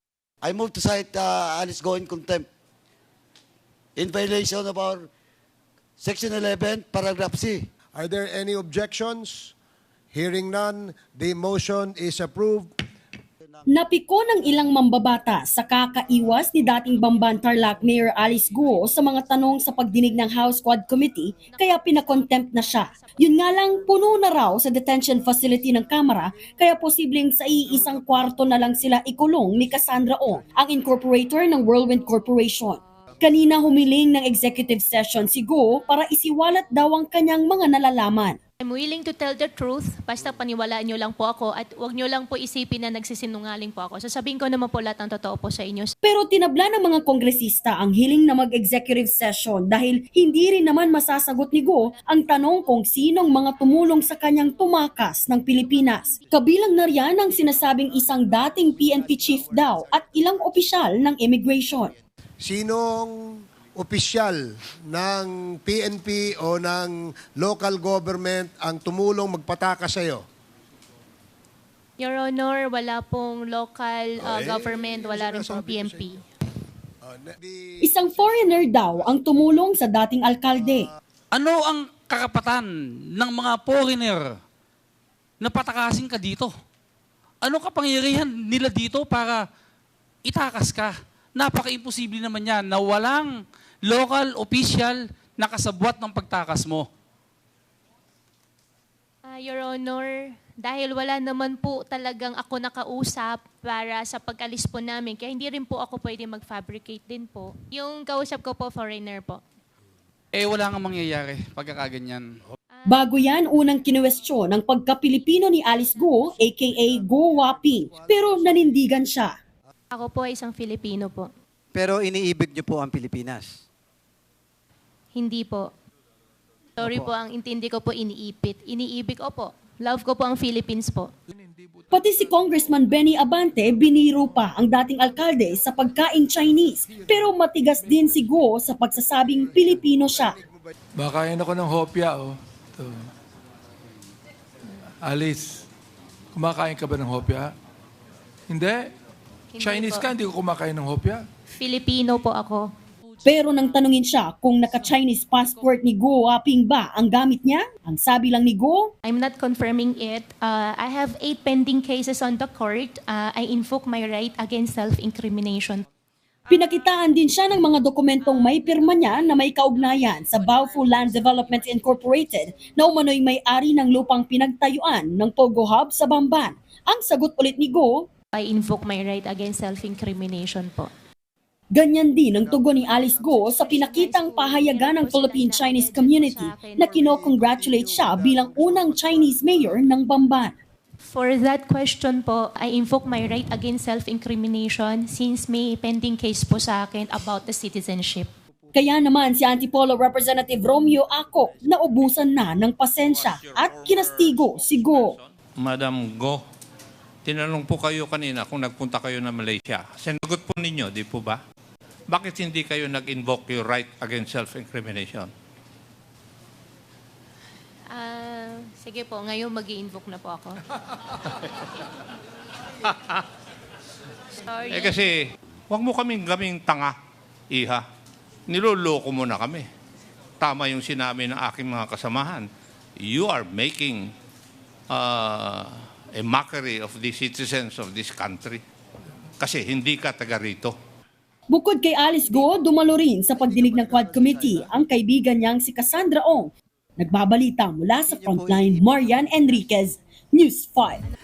I move to cite uh, Alice Go in contempt in violation of our Section 11, Paragraph C. Are there any objections? Hearing none, the motion is approved. Napiko ng ilang mambabata sa kakaiwas ni dating Bamban Tarlac Mayor Alice Guo sa mga tanong sa pagdinig ng House Quad Committee kaya pinakontempt na siya. Yun nga lang puno na raw sa detention facility ng Kamara kaya posibleng sa iisang kwarto na lang sila ikulong ni Cassandra Ong, ang incorporator ng Whirlwind Corporation. Kanina humiling ng executive session si Guo para isiwalat daw ang kanyang mga nalalaman. I'm willing to tell the truth, basta paniwalaan nyo lang po ako at huwag nyo lang po isipin na nagsisinungaling po ako. Sasabihin ko naman po lahat ng totoo po sa inyo. Pero tinabla ng mga kongresista ang hiling na mag-executive session dahil hindi rin naman masasagot ni Go ang tanong kung sinong mga tumulong sa kanyang tumakas ng Pilipinas. Kabilang na riyan ang sinasabing isang dating PNP chief daw at ilang opisyal ng immigration. Sinong opisyal ng PNP o ng local government ang tumulong magpataka sa iyo? Your Honor, wala pong local uh, Ay, government, wala rin pong sinasabi ko sa PMP. Isang foreigner daw ang tumulong sa dating alkalde. Ano ang karapatan ng mga foreigner na patakasin ka dito? Ano kapangyarihan nila dito para itakas ka? Napaka-imposible naman yan na walang local official na kasabwat ng pagtakas mo. Ah, Your Honor, dahil wala naman po talagang ako nakausap para sa pag-alis po namin, kaya hindi rin po ako pwede mag-fabricate din po. Yung kausap ko po, foreigner po. Eh wala nga mangyayari pagkakaganyan. Bago yan, unang kinuwestiyon ang pagka-Pilipino ni Alice Go, aka Go Waping. Pero nanindigan siya. Ako po ay isang Filipino po. Pero iniibig niyo po ang Pilipinas. Hindi po. Sorry po, ang intindi ko po iniipit. Iniibig ko po. Love ko po ang Philippines po. Pati si Congressman Benny Abante biniro pa ang dating alkalde sa pagkaing Chinese. Pero matigas din si Go sa pagsasabing Pilipino siya. Bakain ako ng hopya, oh. Ito. Alice, kumakain ka ba ng hopya? Hindi. Hindi Chinese po. ka, hindi ko kumakain ng hopya. Filipino po ako. Pero nang tanungin siya kung naka-Chinese passport ni Go Waping ba ang gamit niya, ang sabi lang ni Go, I'm not confirming it. Uh, I have eight pending cases on the court. Uh, I invoke my right against self-incrimination. Pinakitaan din siya ng mga dokumentong may pirma niya na may kaugnayan sa Baofu Land Development Incorporated na umano'y may-ari ng lupang pinagtayuan ng Pogo Hub sa Bamban. Ang sagot ulit ni Go, I invoke my right against self-incrimination po. ganyan din ang tugon ni Alice Go sa pinakitang pahayagan ng Philippine-Chinese community na kino-congratulate siya bilang unang Chinese mayor ng Bamban. For that question po, I invoke my right against self-incrimination since may pending case po sa akin about the citizenship. Kaya naman si Antipolo Representative Romeo Ako naubusan na ng pasensya at kinastigo si Go. Madam Go, tinanong po kayo kanina kung nagpunta kayo na Malaysia. Sinagot po ninyo, di po ba? Bakit hindi kayo nag-invoke your right against self-incrimination? Ah, sige po, ngayon mag invoke na po ako. Sorry. Eh kasi, wag mo kaming gaming tanga, iha. Niloloko mo na kami. Tama yung sinabi ng aking mga kasamahan. You are making uh, a mockery of the citizens of this country. Kasi hindi ka taga rito. Bukod kay Alice Go, dumalo rin sa pagdinig ng Quad Committee ang kaibigan niyang si Cassandra Ong. Nagbabalita mula sa frontline, Marian Enriquez, News 5.